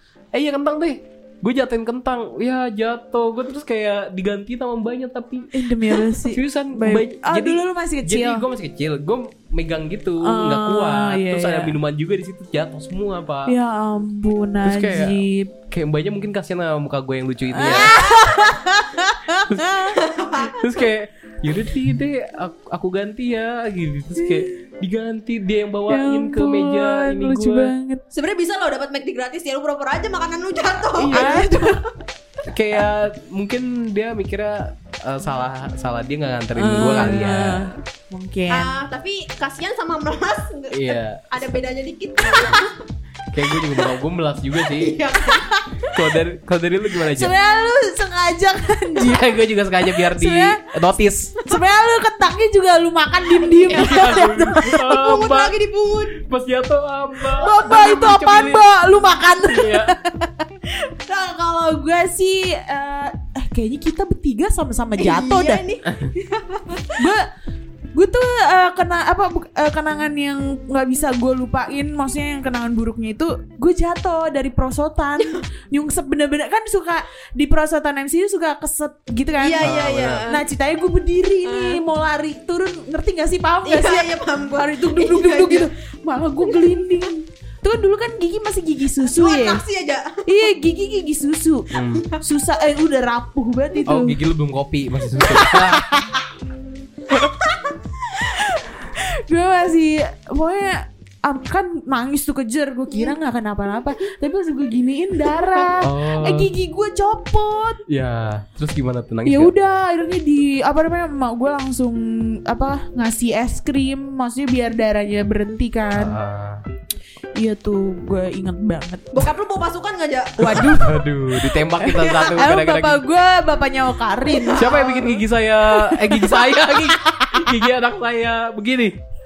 Eh iya kentang deh. Gue jatohin kentang, ya jatuh. Gue terus kayak diganti sama mbaknya tapi Eh, Demi Allah sih seriusan. Baik. mbak- Oh dulu lu masih Jadi kecil gue masih kecil, gue megang gitu, nggak kuat. iya, terus ada iya. minuman juga di situ jatuh semua pak. Ya ampun Najib Kayak mbaknya mungkin kasihan sama muka gue yang lucu itu ya. terus kayak yaudah sih deh aku, aku ganti ya gitu. Terus kayak diganti dia yang Ya bawain ke meja ampun, ini Lucu gue. banget. Sebenarnya bisa lo dapat McD gratis ya lu pura-pura aja makanan lu jatuh. iya. Kayak mungkin dia mikirnya eh, salah salah dia nggak nganterin gue kali ya. Ah, Mungkin. Ah, tapi kasihan sama melas. Iya. Ada bedanya dikit. kayak gue juga bakal gue melas juga sih Iya. kalau dari kalau dari lu gimana aja Sebenernya lu sengaja kan Iya, gue juga sengaja biar di Sebenarnya- notice. Sebenernya lu kentangnya juga lu makan diem-diem Pungut Mbak, lagi dipungut. pas jatuh apa? Mbak itu apaan mbak Lu makan Iya. Nah kalau gue sih eh, eh, Kayaknya kita bertiga sama-sama jatuh Iya dah nih. Gue gue tuh eh, kena apa bu- eh, kenangan yang nggak bisa gue lupain maksudnya yang kenangan buruknya itu gue jatuh dari prosotan nyungsep bener-bener kan suka di prosotan MC suka keset gitu kan? Iya iya iya. nah ceritanya gue berdiri nih mau lari turun ngerti gak sih? Paham gak Iya sih? iya paham gue. lari duk duk duk duk, duk gitu. Malah gue gelinding itu kan dulu kan gigi masih gigi susu Lu ya? atraksi aja. iya gigi gigi susu. Susah eh udah rapuh banget itu. Oh gigi lu belum kopi masih susu. gue masih pokoknya kan nangis tuh kejer gue kira nggak kenapa-napa tapi pas gue giniin darah Oh. eh gigi gue copot ya, terus gimana tuh nangis? ya udah akhirnya di apa namanya mak gue langsung apa ngasih es krim maksudnya biar darahnya berhenti kan Ah. iya tuh gue inget banget Bokap lu bawa pasukan gak aja? waduh Aduh, ditembak kita satu Emang bapak gue bapaknya Okarin Siapa yang bikin gigi saya? Eh gigi saya gigi, gigi anak saya begini.